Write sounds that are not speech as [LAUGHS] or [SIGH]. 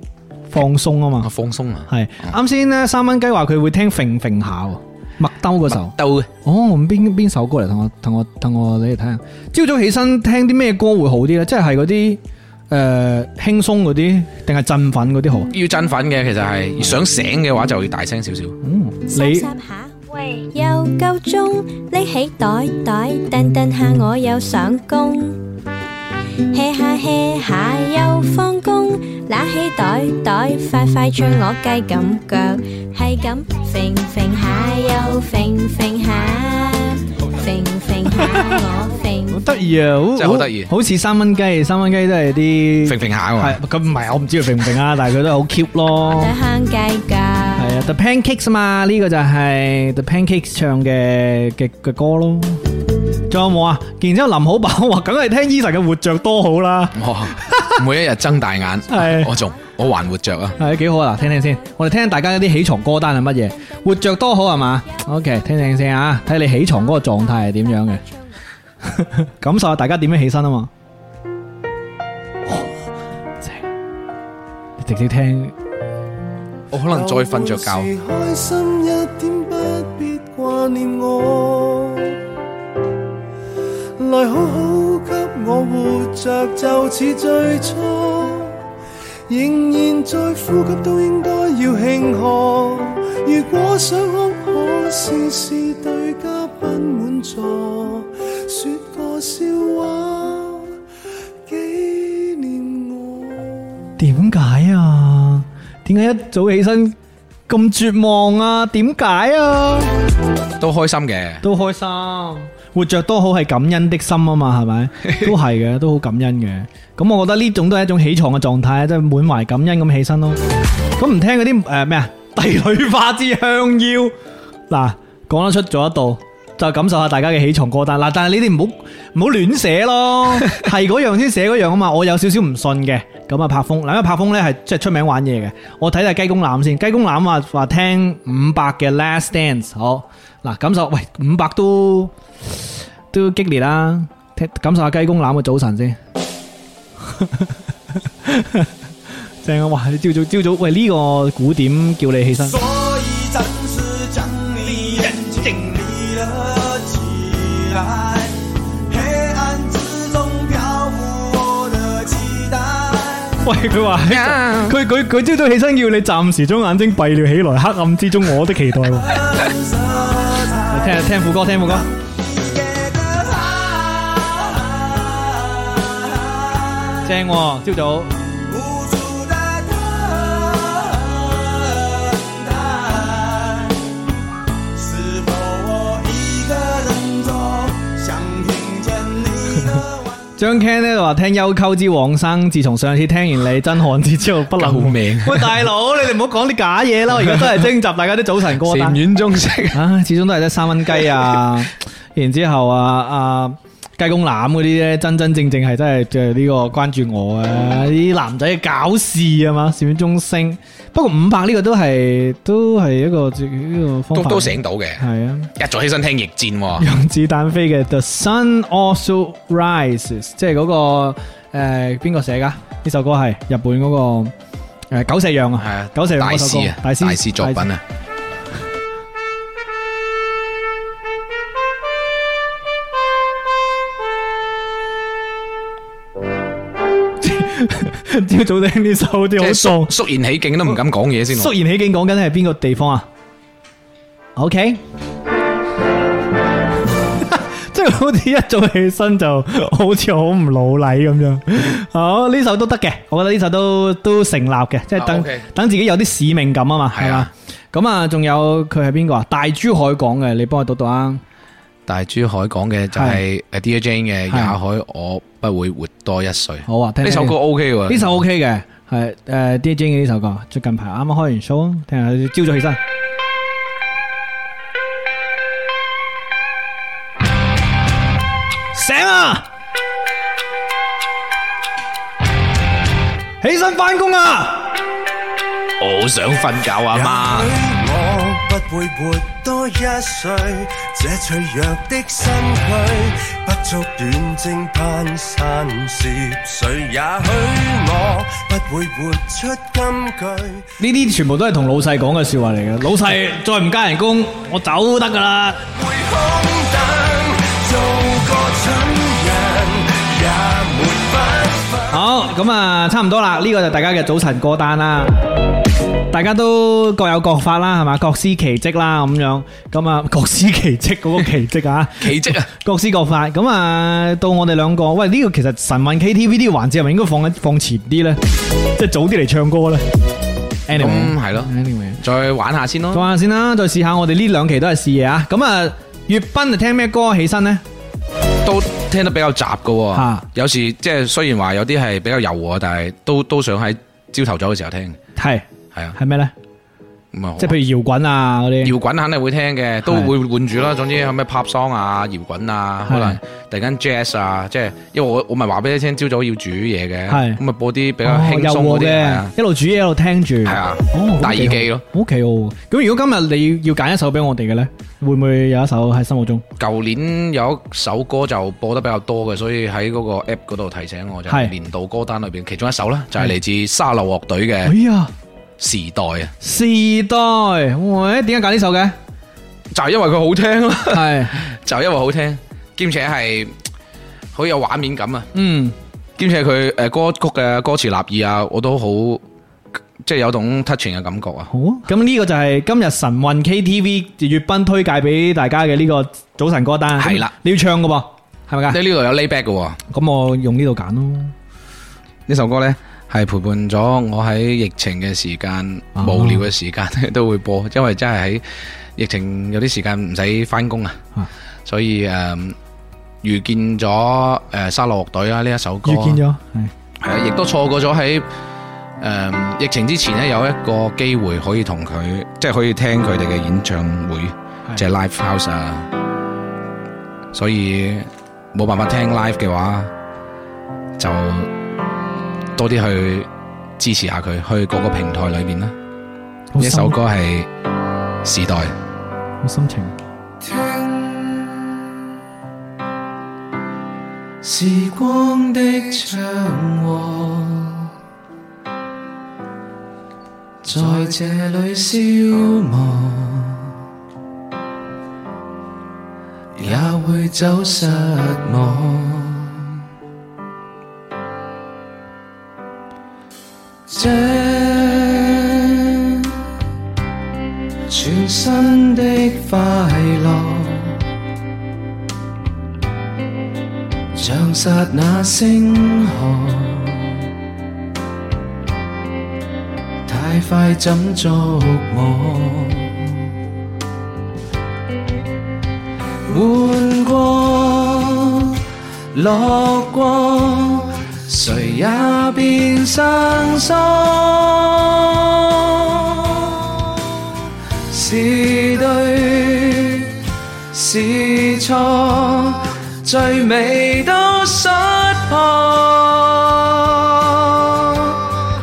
放鬆啊嘛，放鬆啊，係啱先咧三蚊雞話佢會聽揈揈下喎，麥兜嗰首。兜哦，咁邊邊首歌嚟？同我同我同我你嚟睇下。朝早起身聽啲咩歌會好啲咧？即係嗰啲誒輕鬆嗰啲，定係振奮嗰啲好？要振奮嘅，其實係想醒嘅話就要大聲少少。嗯，三你三下，喂，又夠鐘，匿起袋袋，蹬蹬下我又上工，hea 下 hea 下又放工，揦起袋袋，快快唱我雞咁腳，係咁揈揈下又揈揈下。好我揈，得意啊，好真係好得意好似三蚊雞，三蚊雞都係啲揈揈下啊嘛，係咁唔係，我唔知佢揈唔揈啊，但係佢都好 cute 我 [LAUGHS] 咯哋。坑街噶，係啊，The Ờ, Pancakes 啊嘛，呢個就係 The Pancakes 唱嘅嘅嘅歌咯。仲有冇啊？然之後林好寶話，梗係聽 Eason 嘅《活着》多好啦，我每一日睜大眼 [LAUGHS] 係，我仲我還活着啊！係幾好啊！嗱，聽聽先，我哋聽聽大家嗰啲起床歌單係乜嘢，《活着》多好係嘛？OK，聽聽先啊，睇你起床嗰個狀態係點樣嘅， [LAUGHS] 感受下大家點樣起身啊嘛。正，你直接聽。我可能再瞓着覺，開心一點不必掛念我，來好好給我活着，就似最初。仍然在呼吸都應該要慶賀。如果想哭，可試試對嘉賓滿座，說個笑話紀念我。點解啊？點解一早起身咁絕望啊？點解啊？都開心嘅。都開心，活着都好係感恩的心啊嘛，係 [LAUGHS] 咪？都係嘅，都好感恩嘅。咁我覺得呢種都係一種起床嘅狀態，即係滿懷感恩咁起身咯。咁唔聽嗰啲誒咩啊？ [LAUGHS] 帝女花之香腰嗱，講得出做得到。就感受下大家嘅起床歌單嗱，但係你哋唔好唔好亂寫咯，係嗰樣先寫嗰樣啊嘛。我有少少唔信嘅，咁啊柏峰嗱，因為柏峰咧係即係出名玩嘢嘅。我睇下雞公欖先，雞公欖話話聽五百嘅 Last Dance，好嗱感受喂五百都都激烈啦，聽感受下雞公欖嘅早晨先。正啊！哇！你朝早朝早，喂呢、個鼓點叫你起 [LAUGHS] 身，所以暂时将你眼睛立了起来，黑暗之中漂浮我的期待。喂佢話佢佢佢朝早起身叫你暫時將眼睛閉了起來，黑暗之中我的期待 [LAUGHS] 喎。色彩聽聽副歌，聽副歌。夜的海，正喎，朝早无助的等待，是否我一个人走，想听见你的晚安。張 Ken 咧話聽《幽溝之往生》，自從上次聽完你真漢子之後，不能救命 [LAUGHS] 喂，大佬，你哋唔好講啲假嘢啦！我而家真係徵集大家啲早晨歌單禪。院中式，唉，始終都係得三蚊雞 [LAUGHS] 啊，然之後啊啊雞公欖嗰啲咧，真真正正係真係嘅呢個關注我啊！呢啲男仔搞事啊嘛，小院中升。不過五百呢個都係都係一個呢個方都法，都醒到嘅。係啊。一早起身聽逆 [LAUGHS] 戰喎，杨子彈飛嘅《The Sun Also Rises》，即係嗰、個诶邊個寫噶？呢首歌係日本嗰、個诶、久石讓係啊啊，久石讓大嗰首師歌啊，大師作品啊， [LAUGHS] 朝早聽呢首好似即好係喪肅。肅然起敬都唔敢講嘢先喎。肅然起敬講緊係邊個地方啊？OK，即係好似一早起身就好似好唔老禮咁樣。好，呢首都得嘅，我覺得呢首都都成立嘅，即係啊等，OK 等自己有啲使命感啊嘛，係係嘛啊。咁啊，仲有佢係邊個啊？大珠海港嘅，你幫我讀讀啊。大珠海講嘅就係誒 Dear Jane 嘅係也許我不會活多一歲。好啊，聽呢首歌 OK 喎，呢首 OK 嘅，係誒 DJ 嘅呢首歌，最近排啱啱開完 show，啊聽下朝早起身。醒啊！起身翻工啊！我好想瞓覺啊也媽。許我不會活多一歲，這脆弱的身軀不足遠征攀山涉水。也許我不會活出金句。呢啲全部都係同老細講嘅説話嚟嘅，老細再唔加人工，我走得噶啦。會空等，做個蠢人也沒不忿。好，咁啊，差唔多啦，呢、個就大家嘅早晨歌單啦。大家都各有各法啦，係嘛？各司其職啦，咁樣咁啊， [LAUGHS] 各司其職嗰個奇蹟啊， [LAUGHS] 奇蹟啊！各施各法。咁啊，到我哋兩個，喂，呢、個其實神韻 KTV 呢個環節係咪應該放一放前啲呢？即係早啲嚟唱歌呢 a n y w a y 咁係咯 a n y w a y 再玩下先再咯。玩下先啦，再試下我哋呢兩期都係試嘢啊。咁啊，粵斌啊聽咩歌起身呢？都聽得比較雜噶喎嚇。有時即係雖然話有啲係比較柔和，但係都都想喺朝頭早嘅時候聽。係係啊，係咩咧？咁啊，即係譬如搖滾啊嗰啲。搖滾肯定會聽嘅，都會換住啦。總之有咩 pop song 啊、搖滾啊，係可能突然間 jazz 啊，即係因為我我咪話俾你聽，朝早要煮嘢嘅，係咁啊播啲比較哦輕有鬆喎嗰啲，係啊嘅，一路煮嘢一路聽住。係啊哦，戴耳機咯。 O K 喎，咁如果今日你要揀一首俾我哋嘅咧，會唔會有一首喺心目中？舊年有一首歌就播得比較多嘅，所以喺嗰個 app 嗰度提醒我就係係年度歌單裏邊其中一首啦，就係嚟自沙漏樂隊嘅哎《呀，時代》啊，時代，喂，點解揀呢首 [LAUGHS] 嘅？就係因為佢好聽啦，係， [LAUGHS] 就係因為好聽，兼且係好有畫面感啊！嗯，兼且佢誒歌曲嘅歌詞立意啊，我都好即係有種 touching 嘅感覺啊！好啊。咁呢個就係今日神運 K T V 粵賓推介俾大家嘅呢個早晨歌單。係啦，你要唱嘅噃，係咪 [LAUGHS] 㗎？你呢度有 layback 嘅喎，咁我用呢度揀咯。呢首歌呢，係陪伴咗我喺疫情嘅時間、啊無聊嘅時間 [LAUGHS] 都會播，因為真係喺疫情有啲時間唔使翻工啊啊，所以誒、嗯遇見咗誒沙樂樂隊啊啦呢一首歌，遇見咗，係係啊亦都錯過咗喺誒疫情之前呢，有一個機會可以同佢，即係可以聽佢哋嘅演唱會，係即係 live house 啊。所以冇辦法聽 live 嘅話，就多啲去支持下佢，去各個平台裏邊啦。好呢一首深啊歌係時代。好心情。時光的長河，在這裏消磨，也會走失我。這全新的快樂。像刹那星河，太快怎捉摸？換過，落過，誰也變生疏。是對是錯，最尾都失破。